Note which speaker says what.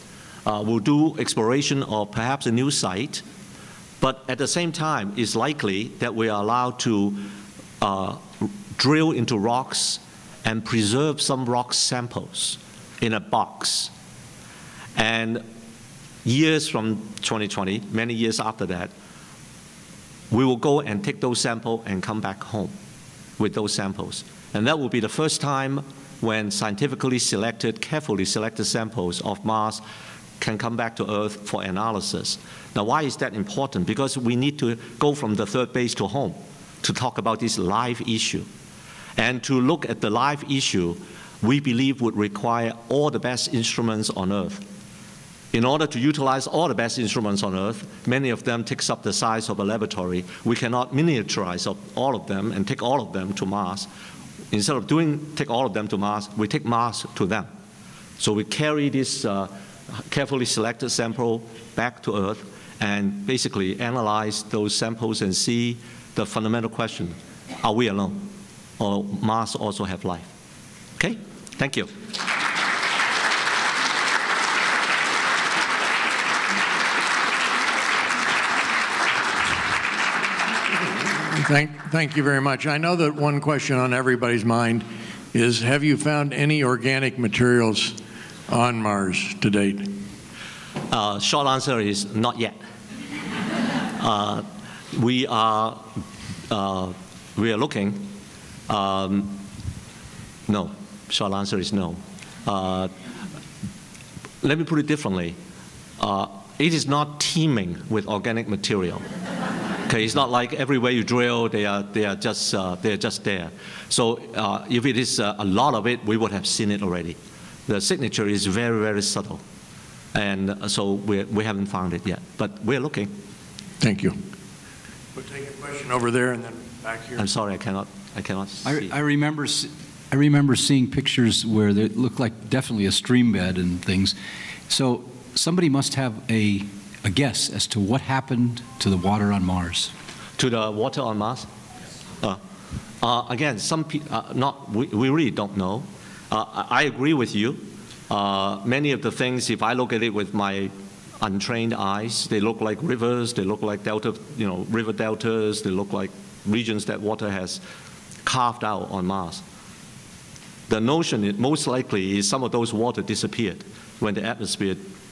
Speaker 1: Uh, we'll do exploration of perhaps a new site, but at the same time, it's likely that we are allowed to uh, drill into rocks and preserve some rock samples in a box. And years from 2020, many years after that, we will go and take those samples and come back home with those samples. And that will be the first time when scientifically selected, carefully selected samples of Mars can come back to Earth for analysis. Now, why is that important? Because we need to go from the third base to home to talk about this live issue. And to look at the live issue, we believe would require all the best instruments on Earth. In order to utilize all the best instruments on Earth, many of them takes up the size of a laboratory. We cannot miniaturize all of them and take all of them to Mars. Instead of doing take all of them to Mars, we take Mars to them. So we carry this uh, carefully selected sample back to Earth, and basically analyze those samples and see the fundamental question, are we alone? Or Mars also have life? Okay, thank you.
Speaker 2: Thank, thank you very much. I know that one question on everybody's mind is, have you found any organic materials on Mars to date?
Speaker 1: Uh, short answer is not yet. Uh, we are uh, we are looking. Um, no, short answer is no. Uh, let me put it differently. Uh, it is not teeming with organic material. Okay, it's not like everywhere you drill, they are, they are, just, uh, they are just there. So if it is a lot of it, we would have seen it already. The signature is very, very subtle. And so we, we haven't found it yet, but we're looking.
Speaker 2: Thank you. We'll take a question over there and then back here.
Speaker 1: I'm sorry, I cannot, I cannot
Speaker 3: I,
Speaker 1: see.
Speaker 3: I remember, s- I remember seeing pictures where it looked like definitely a stream bed and things. So somebody must have a, a guess as to what happened to the water on Mars.
Speaker 1: To the water on Mars? Uh, uh, again, some pe- uh, not, we, we really don't know. Uh, I agree with you. Uh, many of the things, if I look at it with my untrained eyes, they look like rivers, they look like delta, you know, river deltas, they look like regions that water has carved out on Mars. The notion is most likely is some of those water disappeared when the atmosphere,